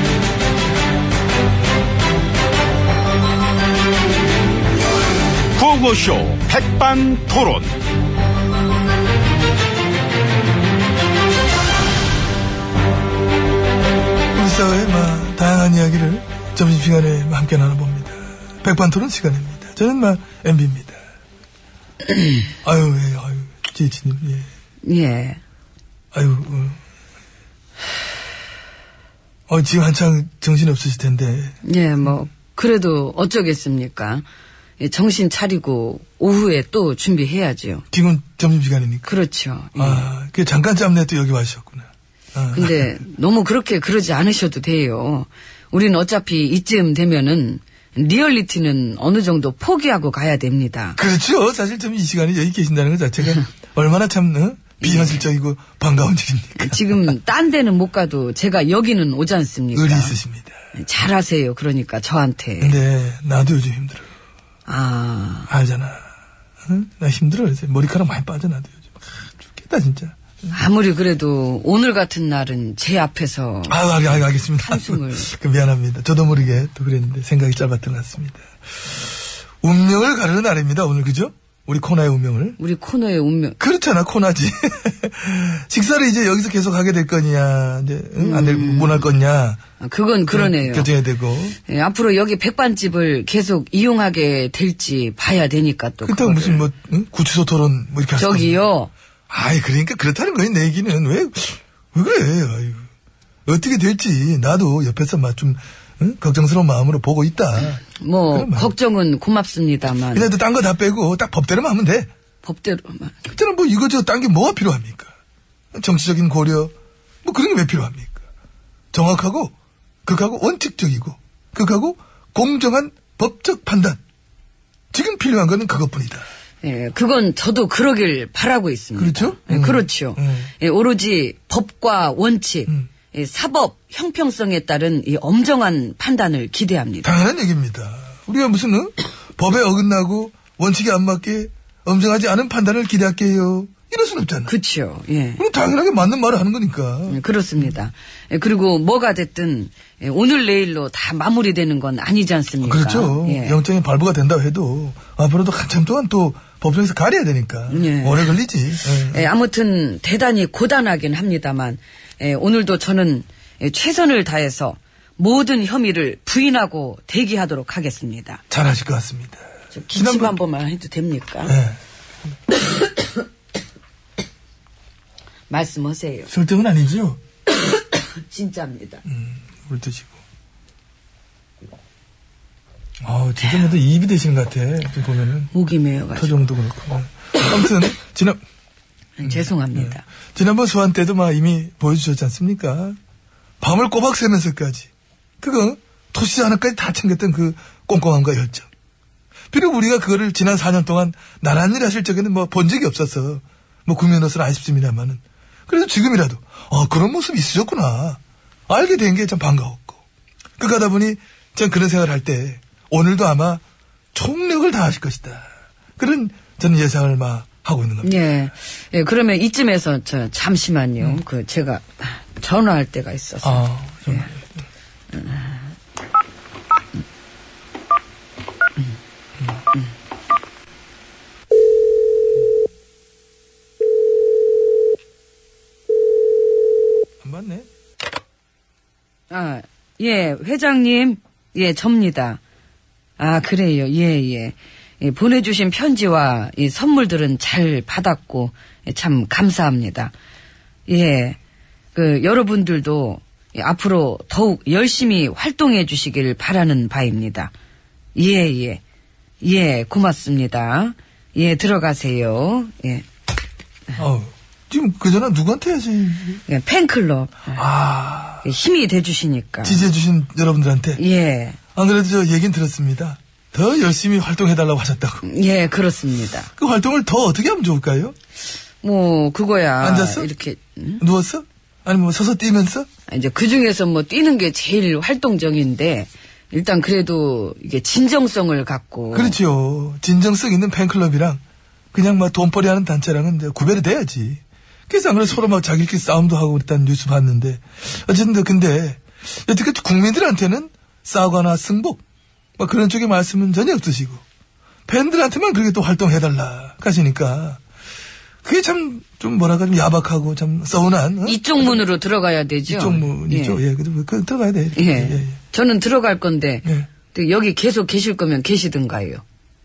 구호쇼 백반토론. 우리 사회의 막 다양한 이야기를 점심시간에 막 함께 나눠봅니다. 백반토론 시간입니다. 저는 막 MB입니다. 아유, 예, 아유, 지혜진님, 예. 예. 아유, 어. 어, 지금 한창 정신이 없으실 텐데. 예, 뭐, 그래도 어쩌겠습니까. 예, 정신 차리고 오후에 또 준비해야죠. 지금 점심시간이니까. 그렇죠. 예. 아, 그 잠깐 짬내 또 여기 와주셨구나. 아, 근데 너무 그렇게 그러지 않으셔도 돼요. 우린 어차피 이쯤 되면은 리얼리티는 어느 정도 포기하고 가야 됩니다. 그렇죠. 사실 좀 이 시간에 여기 계신다는 것 자체가 얼마나 참, 어? 비현실적이고 반가운 일입니까? 그러니까. 지금 딴 데는 못 가도 제가 여기는 오지 않습니까? 의리 있으십니다. 잘하세요. 그러니까 저한테. 근데 나도 요즘 힘들어. 아, 알잖아. 응? 나 힘들어. 요새 머리카락 많이 빠져나도 요즘. 아, 죽겠다, 진짜. 아무리 그래도 오늘 같은 날은 제 앞에서 아유, 알, 알, 알겠습니다. 한숨을. 그 미안합니다. 저도 모르게 또 그랬는데 생각이 짧았던 것 같습니다. 운명을 가르는 날입니다, 오늘, 그죠? 우리 코나의 운명을. 우리 코너의 운명. 그렇잖아, 코나지. 식사를 이제 여기서 계속 하게 될 거냐, 이제, 응? 안 될, 못 할 거냐. 아, 음. 그건 그러니까 그러네요. 결정해야 되고. 예, 앞으로 여기 백반집을 계속 이용하게 될지 봐야 되니까 또. 그렇다고 그거를. 무슨 뭐, 응? 구치소 토론, 뭐 이렇게 할 수도 저기요. 아이, 그러니까 그렇다는 거예요, 내 얘기는. 왜, 왜 그래, 아유. 어떻게 될지, 나도 옆에서 막 좀, 응? 걱정스러운 마음으로 보고 있다. 뭐 그럼 말이야. 걱정은 고맙습니다만 근데 딴 거 다 빼고, 딱 법대로만 하면 돼. 법대로만 그때는 뭐 이거저거 딴 게 뭐가 필요합니까? 정치적인 고려, 뭐 그런 게 왜 필요합니까? 정확하고, 극하고 원칙적이고, 극하고 공정한 법적 판단. 지금 필요한 거는 그것뿐이다. 예, 그건 저도 그러길 바라고 있습니다. 그렇죠? 예, 음. 그렇죠. 음. 예, 오로지 법과 원칙, 예, 사법 형평성에 따른 이 엄정한 판단을 기대합니다. 당연한 얘기입니다. 우리가 무슨 어? 법에 어긋나고 원칙에 안 맞게 엄정하지 않은 판단을 기대할게요. 이럴 순 없잖아. 그... 그렇죠. 예. 럼 당연하게 맞는 말을 하는 거니까. 예, 그렇습니다. 예, 그리고 뭐가 됐든 예, 오늘 내일로 다 마무리되는 건 아니지 않습니까? 그렇죠. 예. 영장이 발부가 된다고 해도 앞으로도 한참 동안 또 법정에서 가려야 되니까 예. 오래 걸리지. 예. 예, 아무튼 대단히 고단하긴 합니다만 예, 오늘도 저는 예, 최선을 다해서 모든 혐의를 부인하고 대기하도록 하겠습니다. 잘하실 것 같습니다. 좀 지난번- 기침 한 번만 해도 됩니까? 예. 말씀하세요. 술등은 아니죠. 진짜입니다. 물 드시고. 아, 진짜 뭐또 입이 되시는 것 같아. 지금 보면은 목이 메어가지고 표정도 그렇고. 아무튼 지난 네, 죄송합니다. 예. 지난번 소환 때도 막 이미 보여주셨지 않습니까? 밤을 꼬박 새면서까지. 그거, 토시 하나까지 다 챙겼던 그 꼼꼼함과 열정. 비록 우리가 그거를 지난 4년 동안 나란 일 하실 적에는 뭐 본 적이 없어서, 뭐 구면허서는 아쉽습니다만은. 그래도 지금이라도, 아, 그런 모습이 있으셨구나. 알게 된 게 참 반가웠고. 그 가다 보니, 전 그런 생각을 할 때, 오늘도 아마 총력을 다하실 것이다. 그런 저는 예상을 막 하고 있는 겁니다. 예. 예, 그러면 이쯤에서 저 잠시만요. 음. 그 제가 전화할 때가 있어서. 아, 정말. 안 맞네. 아, 예, 회장님. 예, 접니다. 아, 그래요. 예, 예. 예, 보내주신 편지와 이 선물들은 잘 받았고, 예, 참 감사합니다. 예, 그, 여러분들도 예, 앞으로 더욱 열심히 활동해 주시길 바라는 바입니다. 예, 예. 예, 고맙습니다. 예, 들어가세요. 예. 아우, 지금 그전에 누구한테 해야지. 예, 팬클럽 아, 예, 힘이 돼주시니까. 지지해주신 여러분들한테. 예, 안 그래도 저 얘긴 들었습니다. 더 열심히 활동해달라고 하셨다고. 예, 그렇습니다. 그 활동을 더 어떻게 하면 좋을까요? 뭐 그거야. 앉았어? 이렇게 누웠어? 아니 뭐 서서 뛰면서? 이제 그 중에서 뭐 뛰는 게 제일 활동적인데 일단 그래도 이게 진정성을 갖고 그렇죠. 진정성 있는 팬클럽이랑 그냥 막 돈벌이 하는 단체랑은 이제 구별이 돼야지. 그래서 안 그래 서로 막 자기끼리 싸움도 하고 그랬다는 뉴스 봤는데. 어쨌든 근데 여태껏 국민들한테는 싸우거나 승복 막 그런 쪽의 말씀은 전혀 없으시고 팬들한테만 그렇게 또 활동해달라 하시니까 그게 참 좀 뭐랄까 좀 야박하고 참 서운한 어? 이쪽 문으로 들어가야 되죠. 이쪽 문이죠. 예, 그래도 그 들어가야 돼. 예. 저는 들어갈 건데 예. 또 여기 계속 계실 거면 계시든가요.